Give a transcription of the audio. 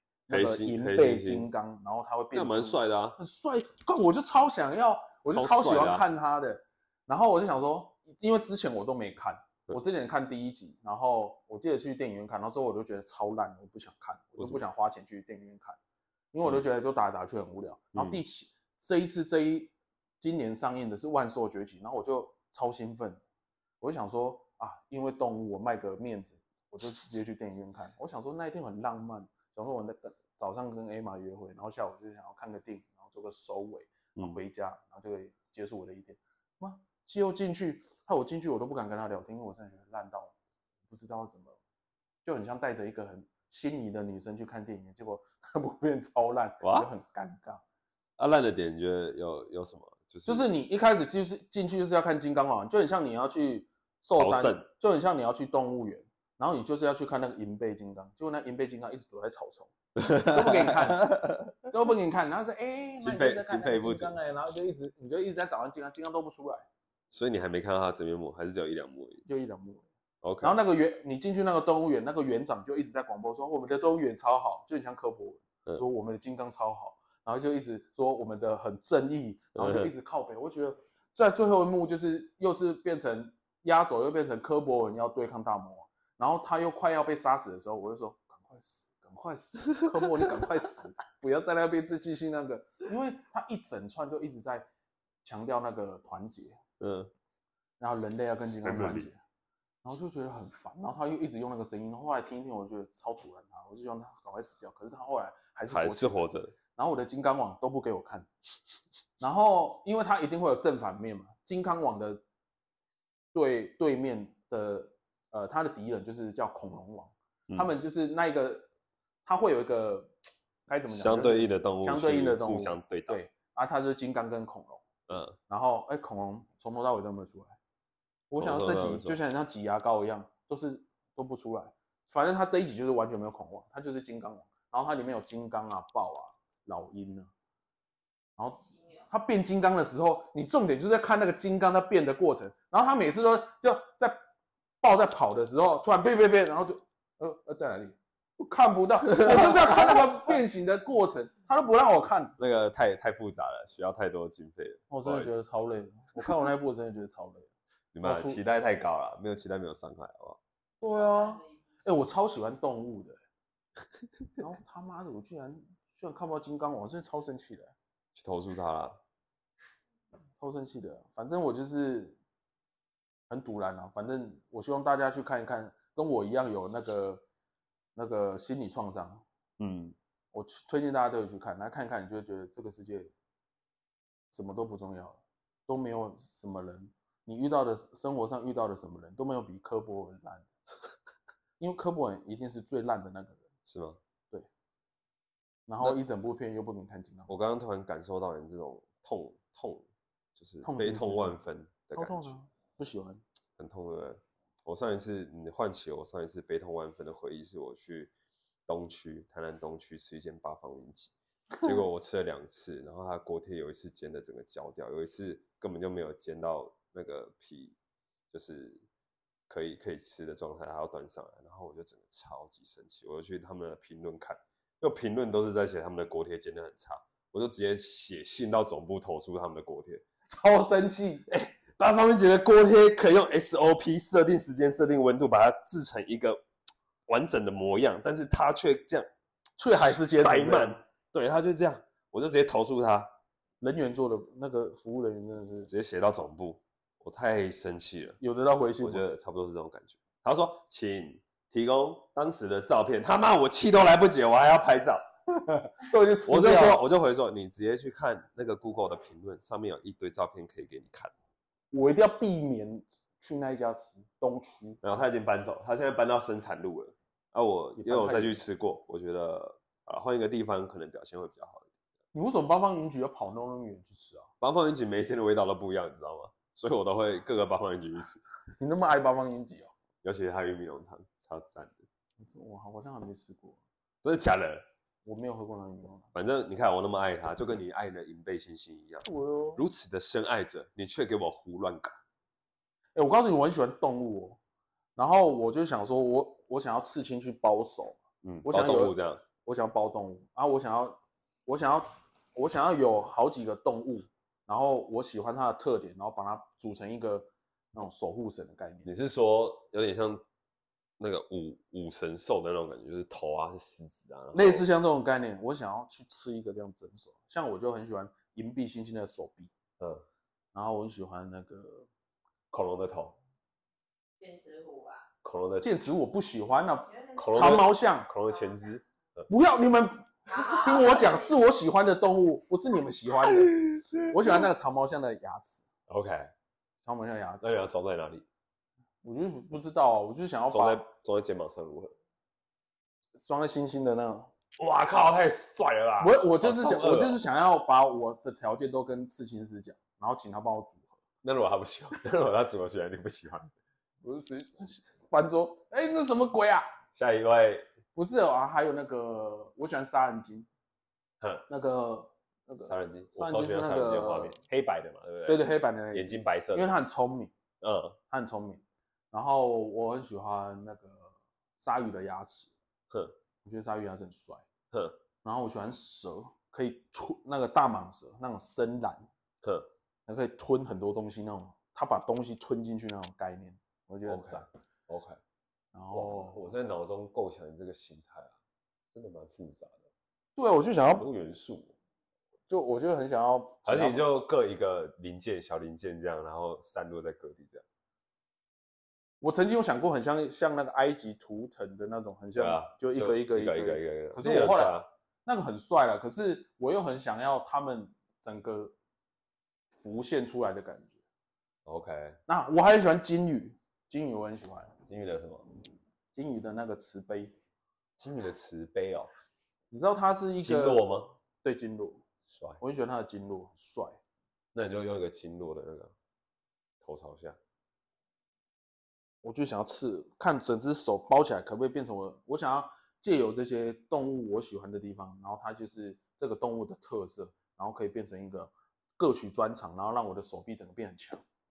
那黑个猩银黑背猩猩金刚，然后它会变那蛮出帅的啊。很帅，干我就超想要，我就超超帅喜的啊欢看他的。然后我就想说，因为之前我都没看，对我之前看第一集，然后我记得去电影院看，然后之后我就觉得超烂，我不想看，为我就什不么想花钱去电影院看，因为我就觉得就打来打去很无聊。然后嗯第七这一次这一今年上映的是《万兽崛起》，然后我就超兴奋，我就想说啊，因为动物我卖个面子，我就直接去电影院看。我想说那一天很浪漫，想说我那个早上跟 A 玛约会，然后下午就想要看个电影，然后做个收尾，然后嗯回家，然后就可以结束我的一天。哇，又进去，害我进去我都不敢跟他聊天，因为我真的觉得烂到不知道怎么，就很像带着一个很心仪的女生去看电影，结果她不变超烂，我哇就很尴尬。啊，烂的点你觉得有有什么？就是就是你一开始就是进去就是要看金刚狼，就很像你要去寿朝山圣，就很像你要去动物园，然后你就是要去看那个银背金刚，结果那银背金刚一直躲在草丛， 都不给你看，都不给你看，然后说哎，那经你费就在经看那个费不金刚足哎，然后就一直你就一直在找那金刚，金刚都不出来，所以你还没看到他真面目，还是只有一两幕而已就一两幕。 ？OK，然后那个园，你进去那个动物园，那个园长就一直在广播说我们的动物园超好，就很像柯博文，嗯说我们的金刚超好，然后就一直说我们的很正义，然嗯后就一直靠北。我觉得在最后一幕就是又是变成压轴，又变成柯博文要对抗大魔王，然后他又快要被杀死的时候，我就说赶快死，赶快死，柯博文你赶快死，不要在那边自继续那个，因为他一整串就一直在强调那个团结，嗯，然后人类要跟金刚 Family 团结，然后就觉得很烦，然后他又一直用那个声音，后来听一听，我就觉得超突然他，我就希望他赶快死掉，可是他后来还是还起是活着。然后我的金刚网都不给我看，然后因为它一定会有正反面嘛，金刚网的对对面的呃，他的敌人就是叫恐龙王，嗯他们就是那一个，他会有一个该怎么讲，相对应的动就物，是相对应的动物互相对打。对，啊，他就是金刚跟恐龙。嗯，然后哎，恐龙从头到尾都没有出来。我想要这从头到尾集没出就像像挤牙膏一样，都是都不出来。反正它这一集就是完全没有恐龙王，它就是金刚王。然后它里面有金刚啊、豹啊、老鹰啊。然后犀牛它变金刚的时候，你重点就是在看那个金刚它变的过程。然后它每次都就在豹在跑的时候，突然变变变，然后就呃呃在哪里？我看不到，我就是要看那个变形的过程，它都不让我看。那个太太复杂了，需要太多经费了。我真的不觉好意得思超累的。我看我那一部，我真的觉得超累。你们啊要出哦期待太高了，没有期待没有伤害，好不好？对啊，哎、哎、我超喜欢动物的、然后他妈的，我居然居然看不到金刚王，我真的超生气的、去投诉他啦。超生气的。反正我就是很堵然啊，反正我希望大家去看一看，跟我一样有那个那个心理创伤，嗯，我去推荐大家都有去看，来看一看，你就会觉得这个世界什么都不重要了，都没有什么人，你遇到的生活上遇到的什么人都没有比科博文烂的， 因为科博文一定是最烂的那个人。是吗？然后一整部片又不给你看金刚，我刚刚突然感受到你这种痛痛，就是痛悲定痛思万痛分的超感痛觉，啊，不喜欢。很痛的。我上一次你唤起我上一次悲痛万分的回忆，是我去东区台南东区吃一间八方云 集，结果我吃了两次，然后它锅贴有一次煎的整个焦掉，有一次根本就没有煎到那个皮，就是可以可以吃的状态，还要端上来，然后我就整个超级生气，我就去他们的评论看，因为评论都是在写他们的锅贴煎的很差，我就直接写信到总部投诉他们的锅贴。 超生气，八哎方云集的锅贴可以用 SOP 设定时间、设定温度，把它制成一个完整的模样，但是它却这样， 却还是接着白这样慢，对，它就这样，我就直接投诉他，人员做的那个服务人员真的直是接写到总部，我太生气了，有得到回信我吗，觉得差不多是这种感觉。他说，请提供当时的照片，他妈我气都来不及，我还要拍照，都已经吃我就掉了说，我就回说，你直接去看那个 Google 的评论，上面有一堆照片可以给你看。我一定要避免去那一家吃东区，然后他已经搬走，他现在搬到生产路了。啊，我也因为我搬太再远去了吃过，我觉得啊，换一个地方可能表现会比较好一点。你为什么八方云集要跑那么远去吃啊？八方云集每一间的味道都不一样，你知道吗？所以我都会各个八方云集去吃，你那么爱八方云集哦？尤其是它玉米浓汤，超赞的，我好我好像还没吃过，真的假的？我没有喝过那饮料。反正你看我那么爱它，就跟你爱的银背星星一样，我哟，如此的深爱着，你却给我胡乱搞。哎、我告诉你，我很喜欢动物哦。然后我就想说我，我想要刺青去包手，嗯，我包想有动物这样，我想要包动物，然后我想要，我想要，我想要有好几个动物，然后我喜欢它的特点，然后把它组成一个那种守护神的概你念。是说有点像那个武武神兽的那种感觉，就是头啊是狮子啊，然后类似像这种概念，我想要去吃一个这样整手。像我就很喜欢银币星星的手臂，嗯然后我很喜欢那个恐龙的头，剑齿虎吧，恐龙的剑齿，我不喜欢啊，觉得恐龙长的毛象。恐龙的前肢。不要你们好 好听我讲，是我喜欢的动物，不是你们喜欢的。我喜欢那个长毛象的牙齿， OK，长毛象的牙齿那你，要装在哪里？我就不知道啊，我就是想要装把在装在肩膀上如何？装在星星的那种。哇靠，太帅了啦！我我就是好想，中二哦我就是想要把我的条件都跟刺青师讲，然后请他帮我组合。那如果他不喜欢，那如果他怎么喜欢你不喜 欢？我就直接翻桌，哎、这什么鬼啊？下一位，不是啊，还有那个我喜欢杀人鲸，哼，那个那杀个人机，我杀人搜机寻是到那杀人机的个画面，黑白的嘛，对不对？对对黑板的，眼，睛白色因的，为他很聪明。嗯他很聪明。然后我很喜欢那个鲨鱼的牙齿，哼我觉得鲨鱼牙齿很帅。哼然后我喜欢蛇，可以吞那个大蟒蛇那种深蓝，哼，它可以吞很多东西那种，它把东西吞进去那种概念，我觉得很 OK 赞。 OK。然哦，后我在脑中构想你这个形态啊，真的蛮复杂的，对，我就想很要，多元素。就我就很想要，而且你就各一个零件、小零件这样，然后散落在各地这样。我曾经有想过，很像像那个埃及图腾的那种，很像，啊就一个一个啊一一个个一个一个一个。可是这也我后很来帅啊那个很帅了，可是我又很想要他们整个浮现出来的感觉。 OK，那我还很喜欢金鱼，金鱼我很喜欢，金鱼的什么？金鱼的那个慈悲，金鱼的慈悲哦，你知道它是一个经络吗？对，经络，帅，我很喜欢它的经络，很帅。那你就用一个经络的那个头朝下，我就想要刺，看整只手包起来可不可以变成我，我想要借由这些动物我喜欢的地方，然后它就是这个动物的特色，然后可以变成一个各取专长，然后让我的手臂整个变很强。